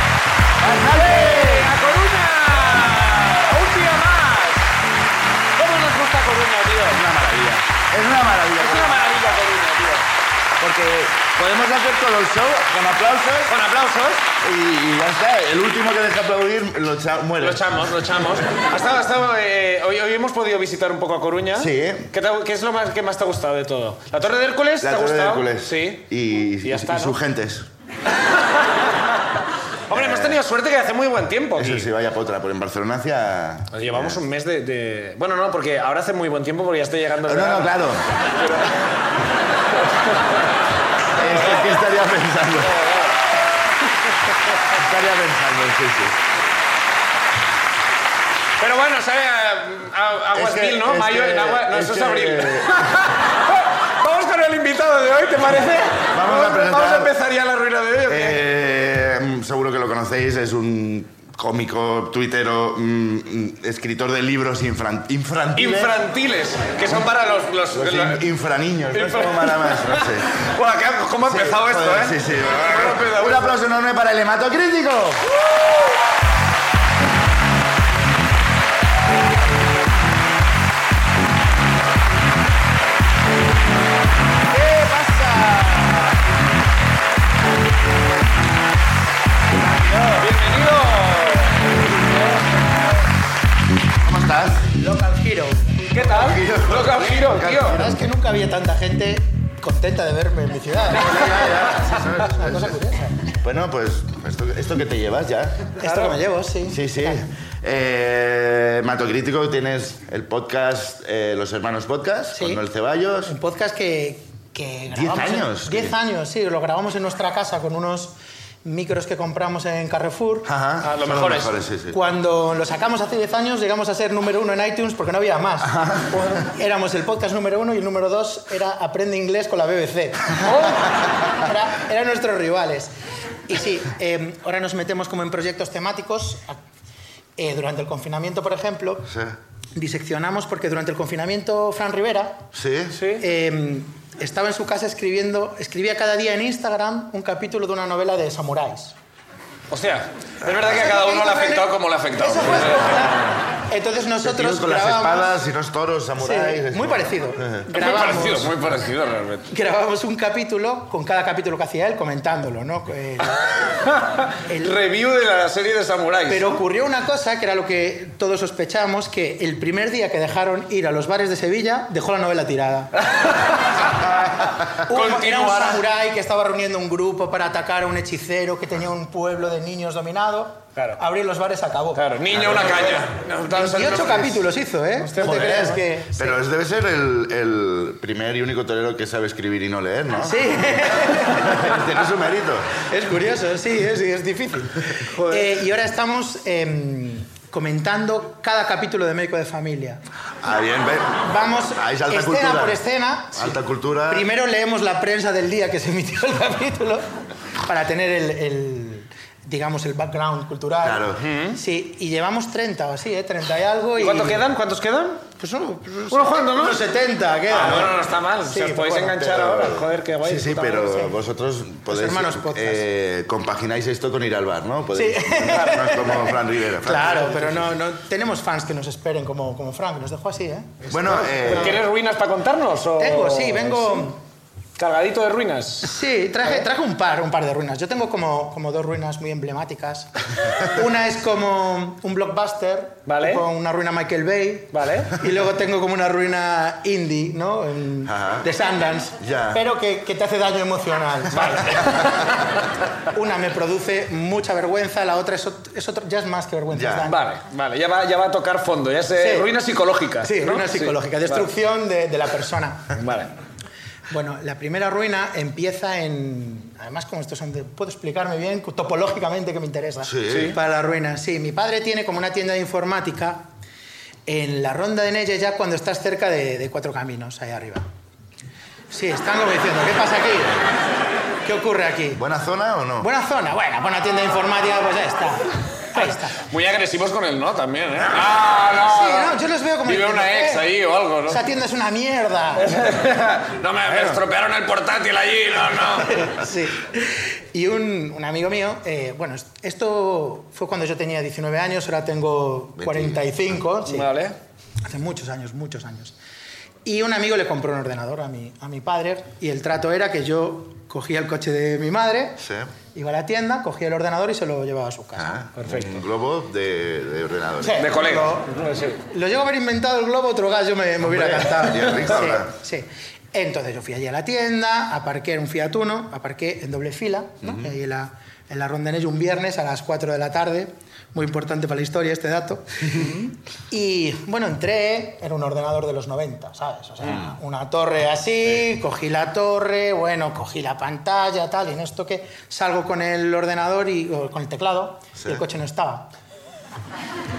Eh, podemos hacer todo el show con aplausos Con aplausos. y, y ya está. El último que deja aplaudir lo cha- muere. Lo echamos, lo echamos. Ha estado- ha estado, eh, hoy, hoy hemos podido visitar un poco a Coruña. Sí. ¿Qué, te ha- qué es lo más, que más te ha gustado de todo? ¿La Torre de Hércules? ¿Te la ha Torre de gustado? Hércules. Sí. Y, Y ya y- está, y ¿no? sus gentes. Hombre, hemos tenido suerte que hace muy buen tiempo. aquí. Eso sí, vaya potra, pero en Barcelona hacia... Llevamos un mes de, de- Bueno, no, porque ahora hace muy buen tiempo porque ya estoy llegando. No, el no, verano. claro. Es que estaría pensando. Estaría pensando, sí, sí. Pero bueno, sabe a, a- a Es que- aguasmil, ¿no? es Mayo, que- en agua... No, es eso es que- abril. Vamos con el invitado de hoy, ¿te parece? Vamos a presentar- vamos a empezar ya la ruina de hoy. ¿o qué? Eh, seguro que lo conocéis, es un cómico, tuitero, mm, mm, escritor de libros infran- infantiles. Infantiles, que son para los... los, Los los- in- infraniños, no sé Infra- cómo van a más, no sé. Buah, ¿qué ha- ¿Cómo ha empezado Sí, esto, joder, eh? Sí, sí. ¿Cómo ha empezado Un esto? aplauso enorme para el hematocrítico. ¿Qué pasa? Bienvenido. ¿Cómo estás? Local Hero. ¿Qué tal? Giro. Loca giro, Loca tío. La verdad es que nunca había tanta gente contenta de verme en mi ciudad. Es una cosa curiosa. Bueno, pues esto, esto que te llevas ya. Esto que me llevo, sí. Sí, sí. Eh, hematocrítico, tienes el podcast eh, Los Hermanos Podcast Sí. con Noel Ceballos. Un podcast que, que grabamos... en- años? Diez años, sí. Lo grabamos en nuestra casa con unos micros que compramos en Carrefour. Ajá. Ah, lo son los mejores. mejores, sí, sí. Cuando lo sacamos hace 10 años llegamos a ser número uno en iTunes porque no había más. Éramos el podcast número uno y el número dos era Aprende Inglés con la BBC. Oh. Era- eran nuestros rivales. Y sí, eh, ahora nos metemos como en proyectos temáticos. Eh, durante el confinamiento, por ejemplo, Sí. diseccionamos porque durante el confinamiento Fran Rivera Sí. Sí. eh, estaba en su casa escribiendo, escribía cada día en Instagram un capítulo de una novela de samuráis. Hostia, es verdad que a cada uno le ha afectado como le ha afectado. Eso fue su cosa. Entonces Tíos nosotros con las grabamos- espadas y los toros, Sí, samuráis. muy parecido. Es Muy parecido, muy parecido realmente. grabamos un capítulo con cada capítulo que hacía él comentándolo, ¿no? Eh, El review de la serie de samuráis. pero ocurrió una cosa que era lo que todos sospechamos, que el primer día que dejaron ir a los bares de Sevilla, dejó la novela tirada. Un- era un Continuará. samurái que estaba reuniendo un grupo para atacar a un hechicero que tenía un pueblo de niños dominado. Claro. Abrir los bares acabó. Claro, niño, una caña. No, tal, 28 no, capítulos hizo, ¿eh? no te Joder, creas que... Pero es- debe ser el, el primer y único torero que sabe escribir y no leer, ¿no? Sí. Tiene su mérito. Es curioso, sí, es, es difícil. Eh, y ahora estamos em, comentando cada capítulo de Médico de Familia. Ah, bien, ve. Vamos Ah, es alta escena cultura. por escena. Alta cultura. Primero leemos la prensa del día que se emitió el capítulo para tener el, el, digamos, el background cultural. Claro. Sí, y llevamos 30 o así, ¿eh? 30 y algo. ¿Y Y cuánto quedan? ¿Cuántos quedan? Pues uno, pues unos Uno jugando, ¿no? Ah, unos 70 quedan. no, no, no está mal. Sí, Si os podéis bueno, enganchar Ah, pero- ahora. Joder, qué guay. Sí, sí, puta pero madre, sí. vosotros podéis. hermanos podcast. eh, compagináis esto con ir al bar, ¿no? Podéis, Sí. No es como Fran Rivera. Fran. Claro, pero no, no tenemos fans que nos esperen como, como Frank, nos dejó así, ¿eh? Bueno, eh, ¿Tienes ruinas para contarnos? o- Tengo, sí, vengo. Cargadito de ruinas. Sí, traje, traje un par, un par de ruinas. Yo tengo como, como dos ruinas muy emblemáticas. Una es como un blockbuster, Vale. con una ruina Michael Bay. Vale. Y luego tengo como una ruina indie, ¿no? En- Ajá. de Sundance. Ya. Pero que, que te hace daño emocional. Una me produce mucha vergüenza, la otra es, ot- es otro, ya es más que vergüenza. Ya. es daño. Vale, vale. Ya va, ya va a tocar fondo. Ya sé. Sí. Ruinas psicológicas. Sí, ¿no? ruina psicológica, vale. destrucción de, de la persona. Vale. Bueno, la primera ruina empieza en... Además, como estos son de... Puedo explicarme bien topológicamente que me interesa. Sí. Sí. Para la ruina, sí. Mi padre tiene como una tienda de informática en la ronda de Nelle ya cuando estás cerca de, de Cuatro Caminos, ahí arriba. Sí, están como diciendo, ¿qué pasa aquí? ¿Qué ocurre aquí? ¿buena zona o no? Buena zona, buena, buena tienda de informática, pues ya está. Ahí está. Muy agresivos con el no también, ¿eh? Ah, no. Sí, no, yo los veo como Vive diciendo, una ex "Eh, ahí o algo, ¿no? Esa tienda es una mierda. no, me, me estropearon el portátil allí, no, no. Sí. Y un, un amigo mío, eh, bueno, est- esto fue cuando yo tenía 19 años, ahora tengo 45, sí. Vale. hace muchos años, muchos años. Y un amigo le compró un ordenador a mi, a mi padre y el trato era que yo cogía el coche de mi madre, Sí. iba a la tienda, cogía el ordenador y se lo llevaba a su casa. Ah, Perfecto. Un globo de, de ordenador. Sí. De colega. Sí. Lo llego a haber inventado el globo, otro gallo me, me hubiera cantado. sería rico, ¿verdad? sí, sí. Entonces yo fui allí a la tienda, aparqué en un Fiat Uno, aparqué en doble fila, ¿no? Ahí en la, en la Rondonella un viernes a las 4 de la tarde. Muy importante para la historia este dato. Y bueno, entré, era un ordenador de los 90, ¿sabes? O sea, Mm. una torre así, cogí la torre, bueno, cogí la pantalla, tal, y en esto que salgo con el ordenador y o con el teclado, Sí. y el coche no estaba.